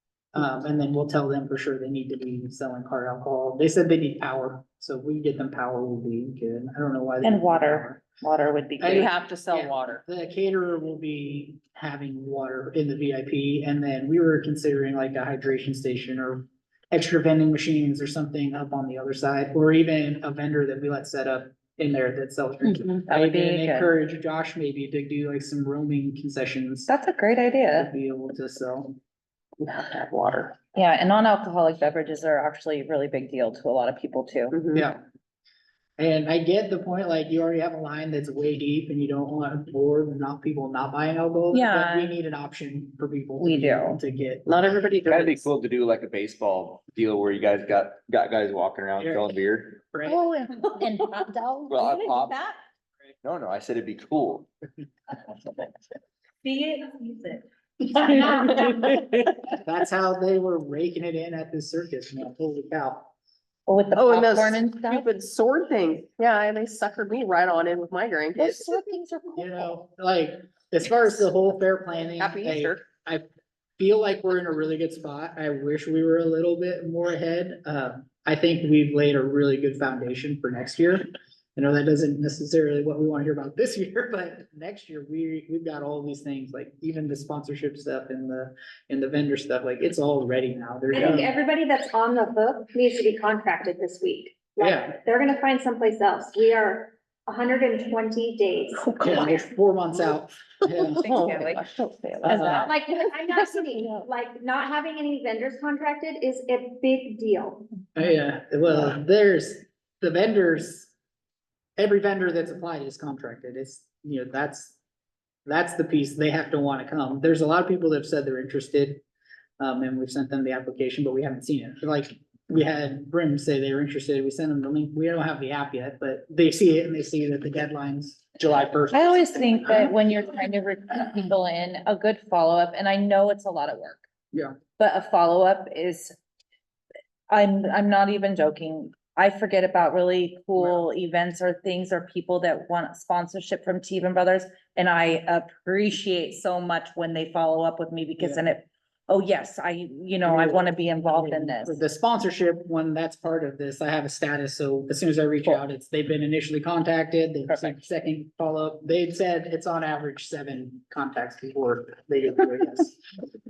Um, and then we'll tell them for sure they need to be selling hard alcohol. They said they need power, so if we get them power will be good. I don't know why. they And need water. Water would be I- You good. have to sell Yeah. water. power. The caterer will be having water in the VIP, and then we were considering like a hydration station or extra vending machines or something up on the other side, or even a vendor that we let set up in there that sells drinks. That I would even be good. encourage Josh maybe to do like some roaming concessions That's a great to idea. be able to sell. You have to have water. Yeah, and non-alcoholic beverages are actually a really big deal to a lot of people too. Mm-hmm. Yeah. And I get the point, like you already have a line that's way deep and you don't want to bore and not people not buying alcohol. but Yeah. We need an option for people. to We be able do. To get. Not everybody does. That'd be cool to do like a baseball deal where you guys got, got guys walking around Yeah. selling beer. right? Oh, and hot dogs. Well, I pop. No, no, I said it'd be cool. That's how they were raking it in at this circus, man. Holy cow. With the Oh, and those popcorn and stuff. Stupid sword thing. Yeah, they suckered me right on in with my drink. Those sort of things are You cool. know, like as far as the whole fair planning. Happy like, Easter. feel like we're in a really good spot. I wish we were a little bit more ahead. Uh, I think we've laid a really good foundation for next year. I know that doesn't necessarily what we want to hear about this year, but next year, we, we've got all these things, like even the sponsorship stuff and the, and the vendor stuff, like it's all ready now. There's, I think no- everybody that's on the hook needs to be contracted this week. Like, Yeah. They're gonna find someplace else. We are hundred and twenty days. yeah, we're four months out. Yeah. Thanks, Oh my Kelly. gosh, don't say Uh, that. Like, I'm not kidding, like, not having any vendors contracted is a big deal. Oh, Yeah, well, there's the vendors. Every vendor that's applied is contracted. It's, you know, that's. That's the piece. They have to wanna come. There's a lot of people that have said they're interested. Um, and we've sent them the application, but we haven't seen it. Like, we had Brim say they were interested. We sent them the link. We don't have the app yet, but they see it and they see that the deadline's July first. I always think that when you're trying to recruit people in, a good follow-up, and I know it's a lot of work. Yeah. But a follow-up is, I'm, I'm not even joking. I forget about really cool events or things or people that want sponsorship from Teven Brothers. And I appreciate so much when they follow up with me because Yeah. then it, oh, yes, I, you know, I want to be involved in this. The sponsorship, when that's part of this, I have a status, so as soon as I reach Cool. out, it's, they've been initially contacted, they've received Perfect. second follow-up. They've said it's on average seven contacts before they get there, yes.